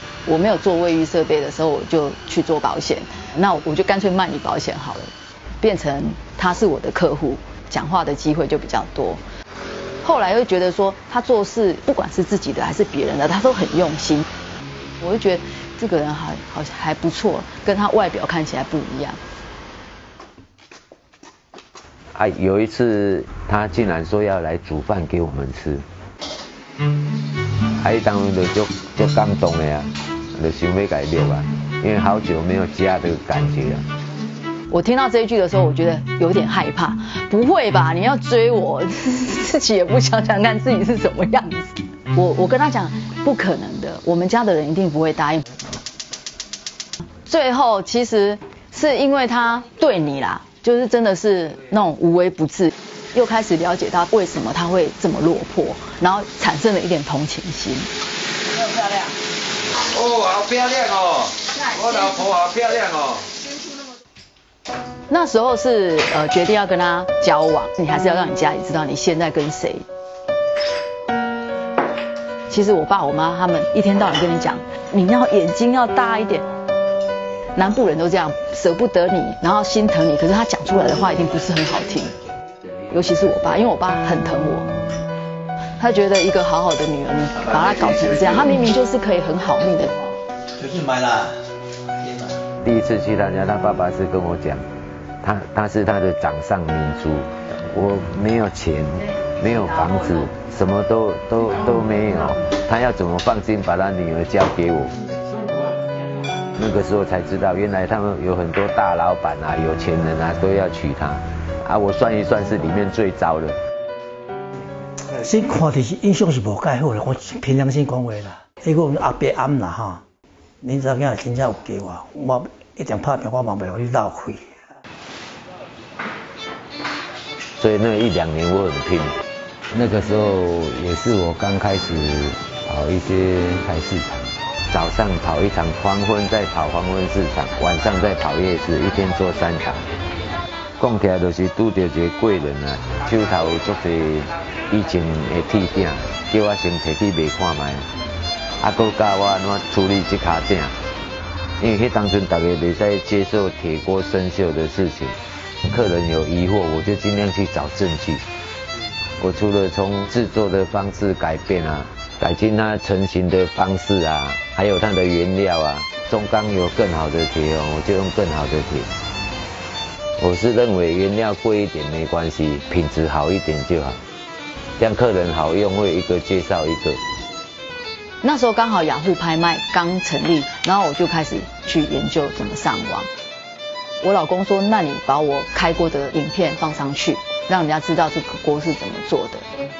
我没有做卫浴设备的时候，我就去做保险。那我就干脆卖你保险好了，变成他是我的客户，讲话的机会就比较多。后来又觉得说他做事不管是自己的还是别人的，他都很用心。我就觉得这个人还好像还不错，跟他外表看起来不一样。啊，有一次他竟然说要来煮饭给我们吃，啊，当时就就就感动的呀，就想要改变啊，因为好久没有家这个感觉了。我听到这一句的时候，我觉得有点害怕。不会吧？你要追我，自己也不想想看自己是什么样子。我我跟他讲，不可能的，我们家的人一定不会答应。最后其实是因为他对你啦，就是真的是那种无微不至，又开始了解他为什么他会这么落魄，然后产生了一点同情心。有漂亮？哦，好漂亮哦！我老婆好漂亮哦。那时候是呃决定要跟他交往，你还是要让你家里知道你现在跟谁。其实我爸我妈他们一天到晚跟你讲，你要眼睛要大一点。南部人都这样，舍不得你，然后心疼你，可是他讲出来的话一定不是很好听。尤其是我爸，因为我爸很疼我，他觉得一个好好的女儿，你把她搞成这样，他明明就是可以很好命的。就是买了。第一次去他家，他爸爸是跟我讲。他他是他的掌上明珠，我没有钱，没有房子，什么都都都没有，他要怎么放心把他女儿交给我？那个时候才知道，原来他们有很多大老板啊、有钱人啊都要娶她，啊，我算一算是里面最糟的。先看的是印象是无介好的，我凭良心讲话啦。迄个阿伯阿姆啦哈，恁查囝真正有给我，我一定拍拼，我嘛袂互你浪费。所以那一两年我很拼，那个时候也是我刚开始跑一些菜市场，早上跑一场，黄昏再跑黄昏市场，晚上再跑夜市，一天做三场。讲起来就是拄到一个贵人啊，手头有足多以前的铁饼，叫我先摕去卖看卖，啊，佮教我安怎处理这卡饼。因为当阵大家袂使接受铁锅生锈的事情，客人有疑惑，我就尽量去找证据。我除了从制作的方式改变啊，改进它成型的方式啊，还有它的原料啊，中钢有更好的铁哦，我就用更好的铁。我是认为原料贵一点没关系，品质好一点就好，让客人好用，会一个介绍一个。那时候刚好雅虎拍卖刚成立，然后我就开始去研究怎么上网。我老公说：“那你把我开锅的影片放上去，让人家知道这个锅是怎么做的。”